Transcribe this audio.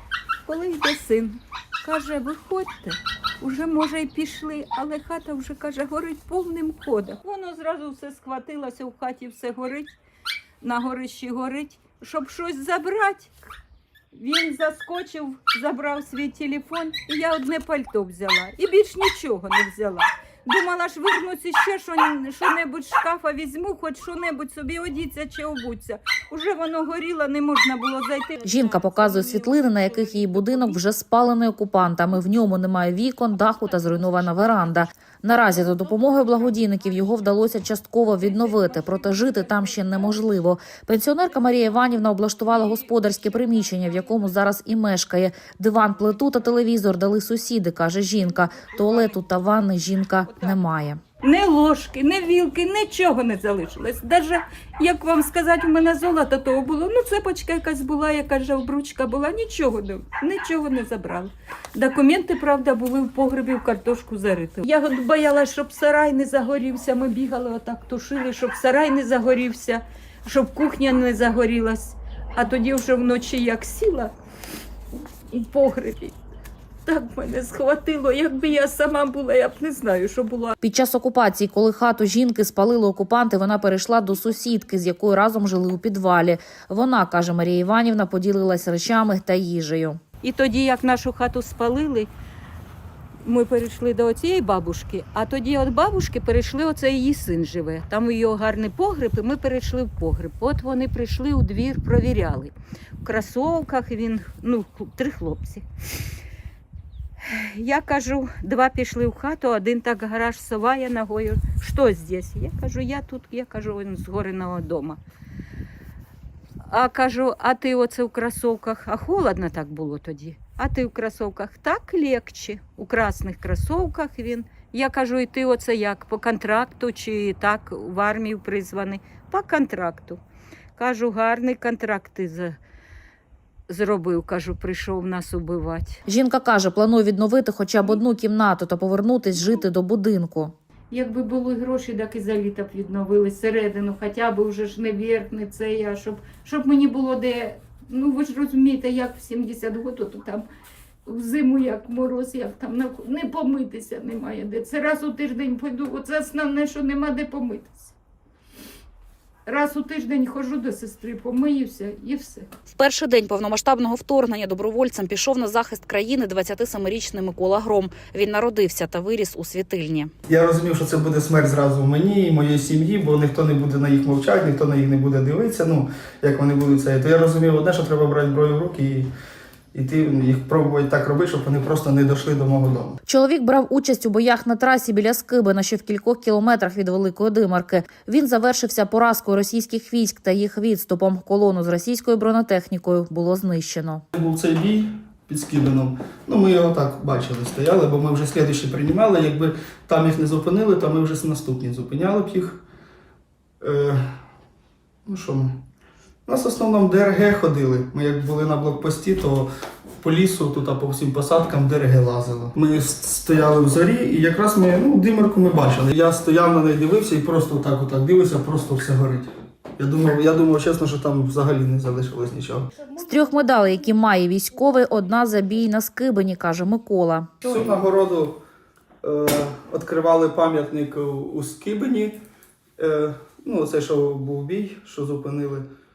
коли йде син. Каже, виходьте, уже може й пішли, але хата вже каже, горить повним ходом. Воно зразу все схватилося, в хаті все горить, на горищі горить, щоб щось забрати. Він заскочив, забрав свій телефон, і я одне пальто взяла. І більш нічого не взяла. Думала ж вернуться ще що- що-небудь з шкафа візьму, хоч що-небудь собі одіться чи обуться. Уже воно горіло, не можна було зайти. Жінка показує світлини, на яких її будинок вже спалений окупантами. В ньому немає вікон, даху та зруйнована веранда. Наразі за допомогою благодійників його вдалося частково відновити, проте жити там ще неможливо. Пенсіонерка Марія Іванівна облаштувала господарське приміщення, в якому зараз і мешкає. Диван, плиту та телевізор дали сусіди, каже жінка. Туалету та ванни жінка не має. Ні ложки, ні вілки, нічого не залишилось. Даже, як вам сказати, у мене золото того було. Ну, цепочка якась була, якась жавбручка була, нічого не, нічого не забрали. Документи, правда, були в погребі в картошку зариті. Я от боялась, щоб сарай не загорівся. Ми бігали отак, тушили, щоб сарай не загорівся, щоб кухня не загорілась. А тоді вже вночі як сіла в погребі. Так мене схватило. Якби я сама була, я б не знаю, що було. Під час окупації, коли хату жінки спалили окупанти, вона перейшла до сусідки, з якою разом жили у підвалі. Вона каже Марія Іванівна, поділилась речами та їжею. І тоді, як нашу хату спалили, ми перейшли до цієї бабушки, а тоді від бабушки перейшли, оце її син живе. Там у його гарний погреб, і ми перейшли в погреб. От вони прийшли у двір, провіряли. В кросовках він, ну, три хлопці. Я кажу, два пішли в хату, один так гараж соває ногою. Що здесь? Я кажу, я тут, я кажу, він з гореного дома. А кажу, а ти оце в кросовках, а холодно так було тоді. А ти в кросовках так легче. У красних кросовках він. Я кажу, і ти оце як по контракту чи так в армію призваний? По контракту. Кажу, гарний контракт ти зробив. Кажу, прийшов нас убивати. Жінка каже, планує відновити хоча б одну кімнату та повернутись жити до будинку. Якби були гроші, так і за літо б відновили середину, хоча б вже ж не верх, не це, а щоб, щоб мені було де. Ну ви ж розумієте, як в 70 років, то там в зиму як мороз, як там на- не помитися немає де. Це раз у тиждень пойду, оце основне, що нема де помитися. Раз у тиждень ходжу до сестри, помиюся і все. В перший день повномасштабного вторгнення добровольцем пішов на захист країни 27-річний Микола Гром. Він народився та виріс у світильні. Я розумів, що це буде смерть зразу мені і моїй сім'ї, бо ніхто не буде на їх мовчати, ніхто на їх не буде дивитися. Ну як вони будуть це. То я розумів одне, що треба брати зброю в руки і іти їх пробувати так робити, щоб вони просто не дійшли до мого дому. Чоловік брав участь у боях на трасі біля Скибина, що в кількох кілометрах від Великої Димарки. Він завершився поразкою російських військ та їх відступом. Колону з російською бронетехнікою було знищено. Був цей бій під Скибином. Ну ми його так бачили, стояли, бо ми вже слідуючі приймали. Якби там їх не зупинили, то ми вже наступні зупиняли б їх. Е, ну що ми? У нас в основному ДРГ ходили. Ми як були на блокпості, то по лісу, тут а по всім посадкам ДРГ лазило. Ми стояли в зорі, і якраз ми ну, димарку ми бачили. Я стояв на неї, дивився і просто отак, отак дивився, просто все горить. Я думав, я думав чесно, що там взагалі не залишилось нічого. З трьох медалей, які має військовий, одна за бій на Скибині, каже Микола. Цю нагороду е, відкривали пам'ятник у- у Скибині. Е, ну, це що був бій, що зупинили.